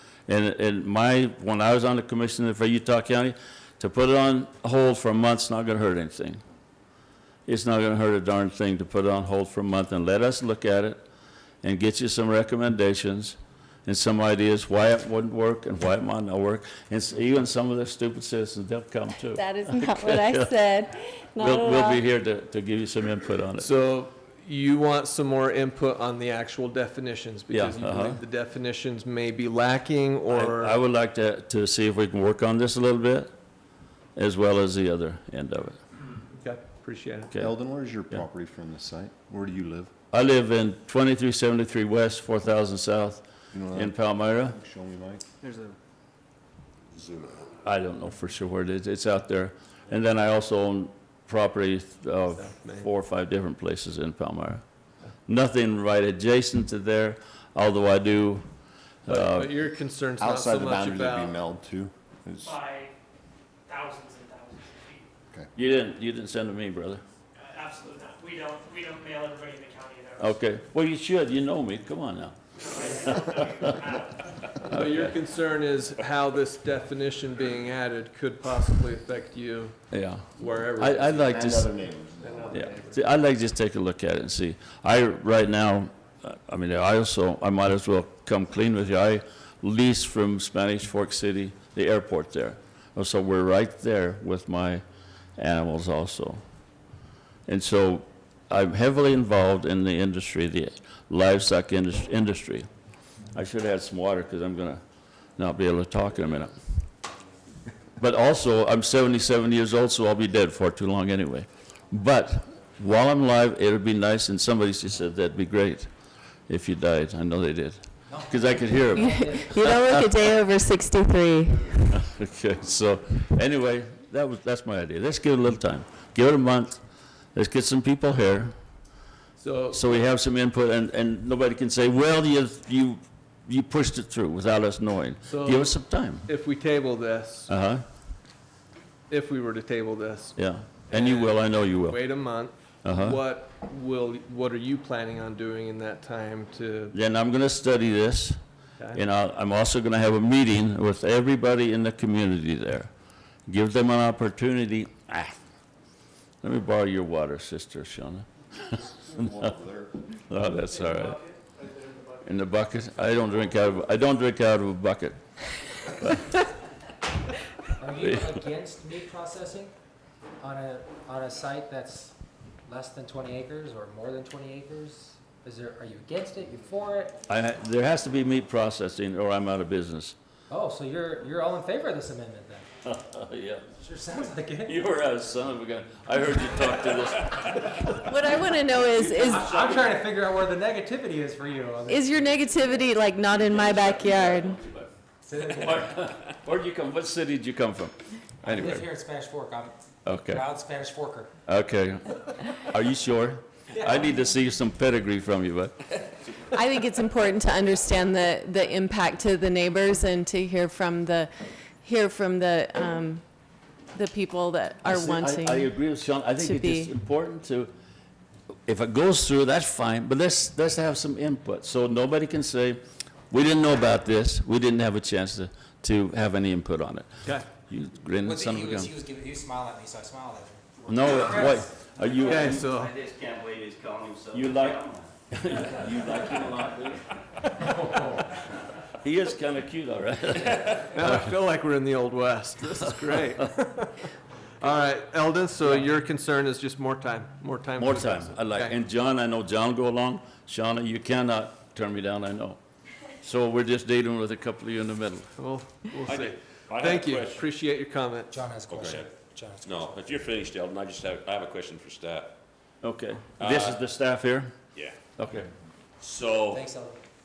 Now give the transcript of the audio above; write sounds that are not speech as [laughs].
And, and my, when I was on the commission for Utah County, to put it on hold for a month's not gonna hurt anything. It's not gonna hurt a darn thing to put it on hold for a month and let us look at it and get you some recommendations and some ideas why it wouldn't work and why it might not work. And s- even some of the stupid citizens, they'll come too. [laughs] That is not what I said. Not at We'll, we'll all. be here to, to give you some input on it. So you want some more input on the actual definitions? Because you uh-huh. believe the definitions may be lacking I I or, would like to, to see if we can work on this a little bit, as well as the other end of it. Okay, appreciate it. Okay. Eldon, where is your property from the site? Where do you live? I live in twenty-three seventy-three west, four thousand south, You know in that? Palmyra. Show me, Mike. I don't know for sure where it is, it's out there. And then I also own property of Main. four or five different places in Palmyra. Nothing right adjacent to there, although I do, But but your concern's not Outside so the much boundaries would be about, meld too. It's- by thousands and thousands of feet. you didn't, you didn't send to me, brother. Uh, Absolutely not. We don't, we don't mail everybody in the county their. Okay, well, you should, you know me, come on now. but your concern is how this definition being added could possibly affect you Yeah. wherever. I, I'd like to. And s- other neighbors. Yeah, See, I'd like to just take a look at it and see. I, right now, uh, I mean, I also, I might as well come clean with you. I lease from Spanish Fork City, the airport there. Oh, So we're right there with my animals also. And so I'm heavily involved in the industry, the livestock indus- industry. I should have had some water because I'm going to not be able to talk in a minute. But also, I'm 77 years old, so I'll be dead for too long anyway. But while I'm alive, it'd be nice, and somebody she said, that'd be great if you died. I know they did, because I could hear them. [laughs] You don't look a day over 63. Okay, so, anyway, that was, that's my idea. Let's give it a little time. Give it a month. Let's get some people here, So, so we have some input, and, and nobody can say, well, you, you, you pushed it through without us knowing. So- Give us some time. if we table this, Uh-huh, if we were to table this, yeah. And you will, I know you will. wait a month, Uh-huh. what will, what are you planning on doing in that time to? Then I'm gonna study this. okay? And I'll- I'm also going to have a meeting with everybody in the community there. Give them an opportunity, ah, let me borrow your water, Sister Shawna. [laughs] Oh, that's all right. In the bucket? I don't drink out of, I don't drink out of a bucket. Are you against meat processing on a, on a site that's less than twenty acres or more than twenty acres? Is there, are you against it, you for it? I, ha- there has to be meat processing or I'm out of business. Oh, so you're, you're all in favor of this amendment then? Oh, yeah. Sure sounds like it. You were a son of a gun. I heard you talk to this. What I want to know is, is, I'm I'm trying to figure out where the negativity is for you on this. is your negativity like not in my backyard? Where- Where'd you come, what city did you come from? I live Anyway, here in Spanish Fork, I'm a okay. Mm, proud Spanish Forker. Okay. Are you sure? I need to see some pedigree from you, but, I think it's important to understand the, the impact to the neighbors and to hear from the, hear from the, um, the people that are See, I- wanting. I agree with Sean. I think to it is be- important to, if it goes through, that's fine, but let's, let's have some input. So nobody can say, we didn't know about this, we didn't have a chance to, to have any input on it. Okay. You grinning son of a gun. was giving, he was smiling at me, so I smiled at him. No, what, are you, Okay, so, I just can't believe he's calling himself. a You like- [laughs] cowman. you like him a lot, do you? [laughs] He is kinda cute, all right. now [laughs] I feel like we're in the old west. This is great. [laughs] All right, Eldon, so your concern is just more time, more time. More for time, this. I like, Okay. and John, I know John go along, Shauna, you cannot turn me down, I know. So we're just dealing with a couple of you in the middle. We'll, we'll see. I have a Thank you. question. Appreciate your comment. John has a question. John has a No, if you're finished, Eldon, I just have, I have a question for staff. Okay, this is the staff here? Yeah. Okay. So, Thanks, Ellen.